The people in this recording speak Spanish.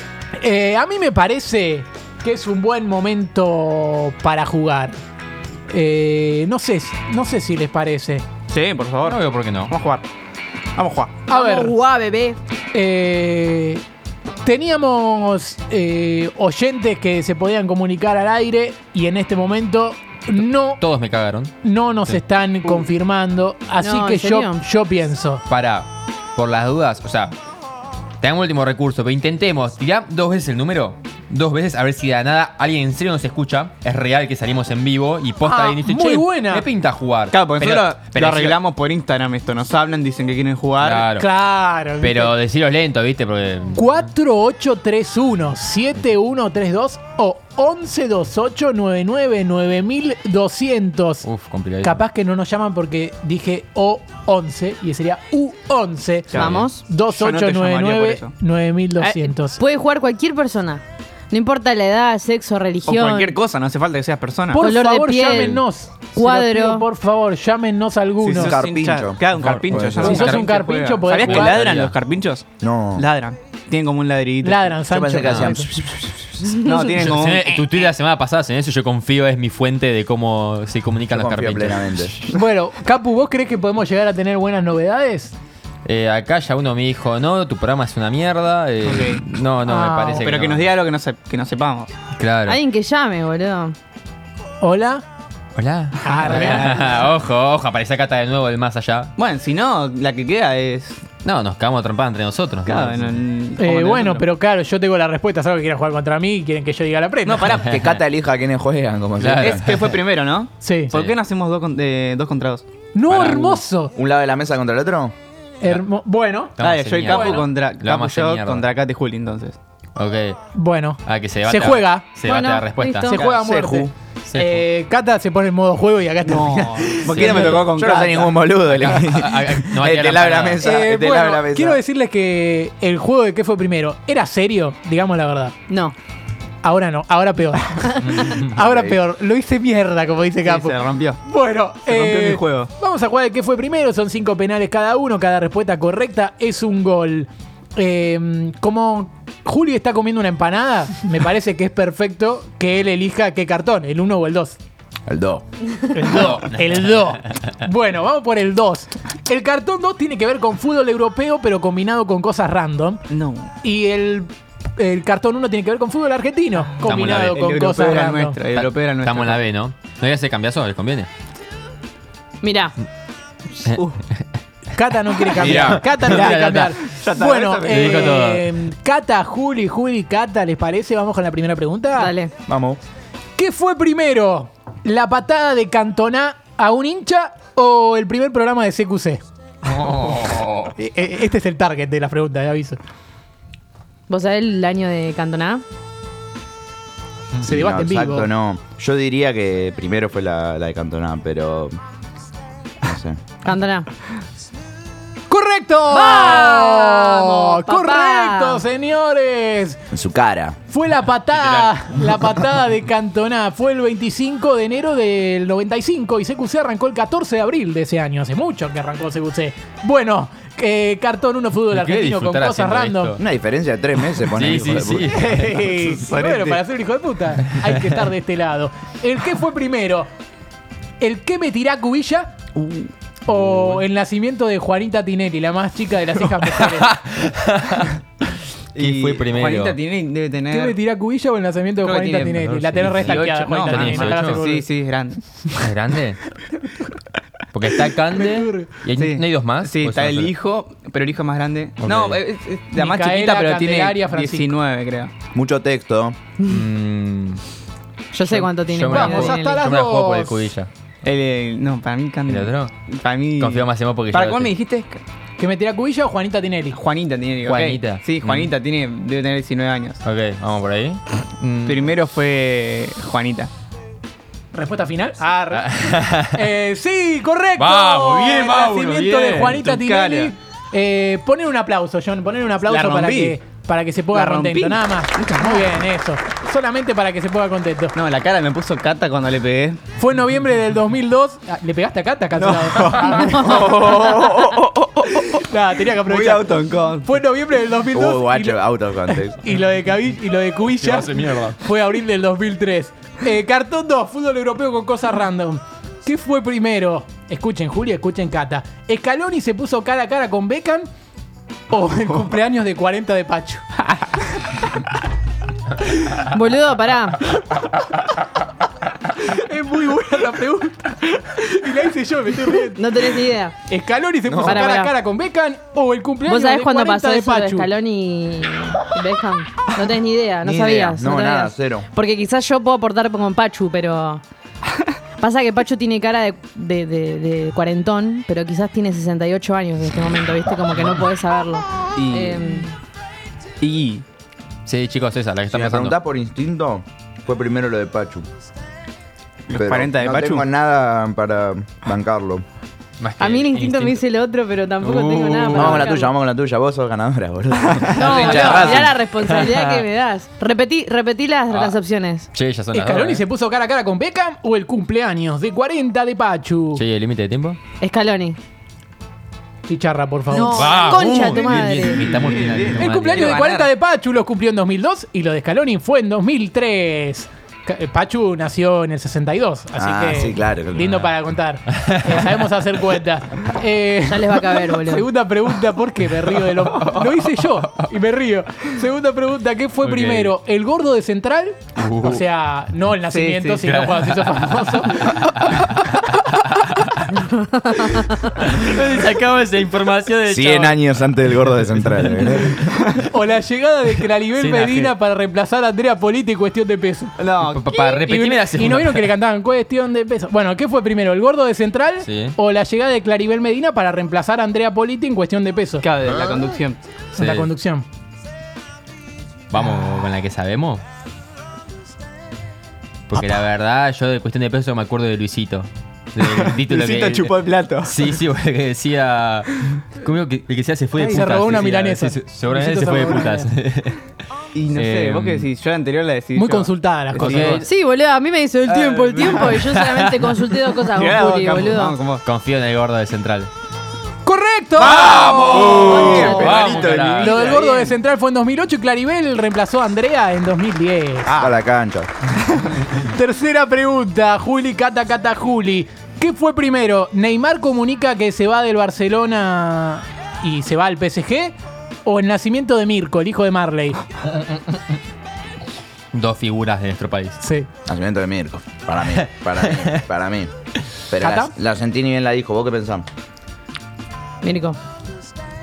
eh, a mí me parece que es un buen momento para jugar. Eh, no, sé, no sé si les parece. Sí, por favor. No veo por qué no. Vamos a jugar. Vamos a jugar. A ver, Guau, bebé. eh, teníamos eh, oyentes que se podían comunicar al aire y en este momento no, Todos me cagaron. no nos están confirmando. Así No, que ¿en yo, serio? yo pienso. Para, por las dudas, o sea, tenemos último recurso, pero intentemos. Tirá dos veces el número. Dos veces, a ver si de la nada alguien en serio nos escucha. Es real que salimos en vivo y posta Ah, alguien dice, muy "Che, buena". Me pinta jugar. Claro, porque Pero- nosotros lo- pero lo decir- arreglamos por Instagram esto. Nos hablan, dicen que quieren jugar. Claro. Claro. Pero deciros lento, ¿viste? Porque. 4831 7132 o 1128 9200 Uf, complicado. Capaz que no nos llaman porque dije O11 y sería U11 Vamos. Yo no 2899 te 9200. Eh, Puede jugar cualquier persona. No importa la edad, sexo, O religión. cualquier cosa, no hace falta que seas persona. Por color de favor, piel, llámenos. Se lo cuadro. pido, por favor, llámenos Si algunos. sos Carpincho. hincha- Claro, un Por favor, carpincho. podés ya ser. no Si sos un carpincho, juega. podés ¿Sabías que jugar. ladran los carpinchos? No. Ladran. Tienen como un ladrillito. Ladran, Yo Sancho. pensé que hacían. No, tienen Yo- como se un... me- tu tweet de la semana pasada, en eso yo confío, es mi fuente de cómo se comunican Yo los confío carpinchos. plenamente. Bueno, Capu, ¿vos crees que podemos llegar a tener buenas novedades? Eh, acá ya uno me dijo, no, tu programa es una mierda. eh, Ok. No, no, Ah, me parece Pero que no. nos diga algo que no, se- que no sepamos. Claro. Alguien que llame, boludo. Hola. Hola. Ah, Arre. ojo, ojo, aparece acá está de nuevo el más allá. Bueno, si no, la que queda es... No, nos cagamos trompadas entre nosotros. Claro, ¿no? en- en- Eh, como en bueno, otro. pero claro, yo tengo la respuesta. ¿Sabes que quieren jugar contra mí y quieren que yo diga la prenda? No, pará. Que Cata elija quiénes juegan, como Claro. se Es que fue primero, ¿no? Sí. ¿Por Sí. qué no hacemos dos, con- eh, dos contra dos? No, Pará. hermoso. ¿Un lado de la mesa contra el otro? Hermo- bueno, Vamos a Dale, hacer yo y mierda. Capu Bueno. contra Lo Capu vamos a hacer yo mierda. contra Kat y Juli, entonces. Ok. bueno. Ah, que se debate. Se juega. Se debate Bueno, la respuesta. listo. Se juega a muerte. Seju. Seju. Eh, Cata se pone en modo juego y acá está. ¿Por qué no me tocó con Yo no soy Cata? ningún boludo. El ah, ah, no va a el tirar la del lado de la parada. mesa. Eh, el del bueno, lado de la mesa. quiero decirles que el juego de qué fue primero era serio, digamos la verdad. No. Ahora no, ahora peor. ahora Ok. peor. Lo hice mierda, como dice Sí, Capo. se rompió. Bueno, eh, Se rompió mi juego. vamos a jugar el que fue primero. Son cinco penales cada uno. Cada respuesta correcta es un gol. Eh, como Julio está comiendo una empanada, me parece que es perfecto que él elija qué cartón, el uno o el dos. El 2. El 2. El 2. Bueno, vamos por el 2. El cartón 2 tiene que ver con fútbol europeo, pero combinado con cosas random. No. Y el, el cartón 1 tiene que ver con fútbol argentino, en la combinado B. El con europeo cosas era random. nuestro. El europeo era nuestro. Estamos en la B, ¿no? No ya se cambiazo, les conviene. Mirá. Uh, Cata no quiere cambiar. Mirá. Cata no Mirá, quiere ya cambiar. Ya está, bueno, eso me dijo eh, Cata, Juli, Juli, Cata, ¿les parece? Vamos con la primera pregunta. Dale. Vamos. ¿Qué fue primero? ¿La patada de Cantona a un hincha o el primer programa de CQC? Eh, eh, Este es el target de las preguntas, de aviso. ¿Vos sabés el año de Cantona? Se debate en no, vivo. Exacto, no. Yo diría que primero fue la, la de Cantona, pero. No sé. Cantona. ¡Correcto! ¡Vamos, papá! ¡Correcto, señores! En su cara. Fue la patada, la patada de Cantona. Fue el 25 de enero del 95 y CQC arrancó el 14 de abril de ese año. Hace mucho que arrancó CQC. Bueno, eh, cartón 1 fútbol ¿Qué argentino con disfrutar cosas haciendo random. esto? Una diferencia de tres meses, pone Sí, hijo sí, de sí. puta. Hey, Sorete. bueno, para ser un hijo de puta hay que estar de este lado. ¿El qué fue primero? ¿El qué me tirá cubilla? Uh. ¿O el nacimiento de Juanita Tinelli, la más chica de las hijas mujeres? ¿Quién fue primero? Juanita tiene, debe tener... ¿Qué me tirá cubilla o el nacimiento de Creo que Juanita tiene Tinelli? 14, La tenés restalqueada, 18, no, Juanita más, Tinelli. más, dejala hacer más. Sí, boludo. sí, es grande. ¿Es grande? Porque está Cande y hay, Sí. ¿no hay dos más. Sí, ¿O es está una el sola? hijo, pero el hijo más grande. Ok. No, es, es la más Micaela, chiquita, pero Candelaria, tiene Francisco. 19, creo. Mucho texto. Mm, Yo sé cuánto tiene. yo me la Juan Vamos, juego- hasta Tinelli. las yo me la juego por el dos. cubilla. El, el- no, para mí Cande. ¿El otro? Para mí. Confío más en vos porque ¿Para yo- cuál me dijiste? ¿Que me tirá cubilla o Juanita Tinelli? Juanita tiene. ok. Juanita. Mm. Sí, Juanita tiene, debe tener 19 años. Ok, vamos por ahí. Mm, Primero fue Juanita. ¿Respuesta final? Ah, re- Eh, sí, correcto. Vamos, bien, El Mauro, nacimiento bien. de Juanita Trucala. Tinelli. Eh, poner un aplauso, John. Poner un aplauso La para rompí. que, para que se ponga La rompí. contento. Nada más. Muy bien, eso. solamente para que se ponga contento. No, la cara me puso Cata cuando le pegué. Fue en noviembre del 2002. Ah, ¿Le pegaste a Cata, cancelado? Nah, tenía que Muy aprovechar. auto en con. Fue en noviembre del 2002 Uh, y, guacho, lo, out of context. y lo de Cabi- y lo de Cubilla fue abril del 2003. Eh, cartón 2, fútbol europeo con cosas random. ¿Qué fue primero? Escuchen, Julia, escuchen, Cata. ¿Escaloni se puso cara a cara con Beckham o el cumpleaños de 40 de Pacho? Boludo, pará. Es muy buena la pregunta. Y la hice yo, me estoy riendo. No tenés ni idea. ¿Escaloni se puso Pará, cara a pará. cara con Beckham o el cumpleaños ¿Vos sabés de cuándo 40 pasó de eso de Pachu? Escalón y Beckham? No tenés ni idea, no Ni idea. sabías. No, te nada, habías. cero. Porque quizás yo puedo aportar con Pachu, pero. Pasa que Pachu tiene cara de, de- de- de cuarentón, pero quizás tiene 68 años en este momento, ¿viste? Como que no podés saberlo. Y. Eh, y. Sí, chicos, esa, la que Si están me preguntás pasando. por instinto, fue primero lo de Pachu. Los Pero 40 de no Pachu. tengo nada para bancarlo. Más que a mí el instinto, me dice el otro, pero tampoco tengo nada para Vamos con la bancarlo. tuya, vamos con la tuya. Vos sos ganadora, boludo. No, Hincha de boludo, Racing. mirá la responsabilidad que me das. Repetí, repetí las, las opciones. Che, ya son las ¿Escaloni dos, se eh. puso cara a cara con Beckham o el cumpleaños de 40 de Pachu? Che, ¿el límite de tiempo? Escaloni. Chicharra, por favor. la concha Ah, tu uh, Bien, madre. bien, estamos bien, bien, El madre. cumpleaños de ganar. 40 de Pachu los cumplió en 2002 y lo de Scaloni fue en 2003. Ca- eh, Pachu nació en el 62, así Ah, que sí, claro, claro. lindo para contar. Eh, sabemos hacer cuentas. Eh, Ya les va a caber, boludo. Segunda pregunta, ¿por qué me río de lo... Lo hice yo y me río. Segunda pregunta, ¿qué fue Ok. primero? ¿El gordo de Central? Uh. O sea, no el nacimiento, sí, sino claro. cuando se hizo famoso. Sacamos esa información de 100 años antes del gordo de Central. ¿eh? O la llegada de Claribel Sí, la Medina gente. para reemplazar a Andrea Politi en cuestión de peso. No, Pa- Para y, repetirme la y segunda. no vieron que le cantaban cuestión de peso. Bueno, ¿qué fue primero? ¿El gordo de Central? Sí. ¿O la llegada de Claribel Medina para reemplazar a Andrea Politi en cuestión de peso? cabe de la conducción. En La Sí. conducción. Vamos con la que sabemos. Porque la verdad, yo de cuestión de peso me acuerdo de Luisito. Del título Luisito que- chupó el plato. Sí, sí, porque decía. ¿Cómo que, el que decía se fue de Ay, putas? se robó una decía, milanesa. sí, se- Seguramente Luisito se fue de se robó una putas. Y no sé, Eh, vos qué decís, yo la anterior la decidí. Muy yo. consultada las Con- cosas. Sí, boludo, a mí me dice el tiempo, el tiempo, y yo solamente consulté dos cosas Tirá con Juli, la boca, boludo. vamos con vos. Confío en el gordo de central. ¡Correcto! el penalito de carajo. mi Lo vida, del gordo Oh, de Central fue en 2008 y Claribel reemplazó a Andrea en 2010. A la cancha. Tercera pregunta, Juli, Cata, Cata, Juli. ¿Qué fue primero? ¿Neymar comunica que se va del Barcelona y se va al PSG? ¿O el nacimiento de Mirko, el hijo de Marley? Dos figuras de nuestro país. Sí. Nacimiento de Mirko. Para mí, para mí, para mí. Pero ¿Cata? la, la Sentini bien la dijo. ¿Vos qué pensás? Mirko.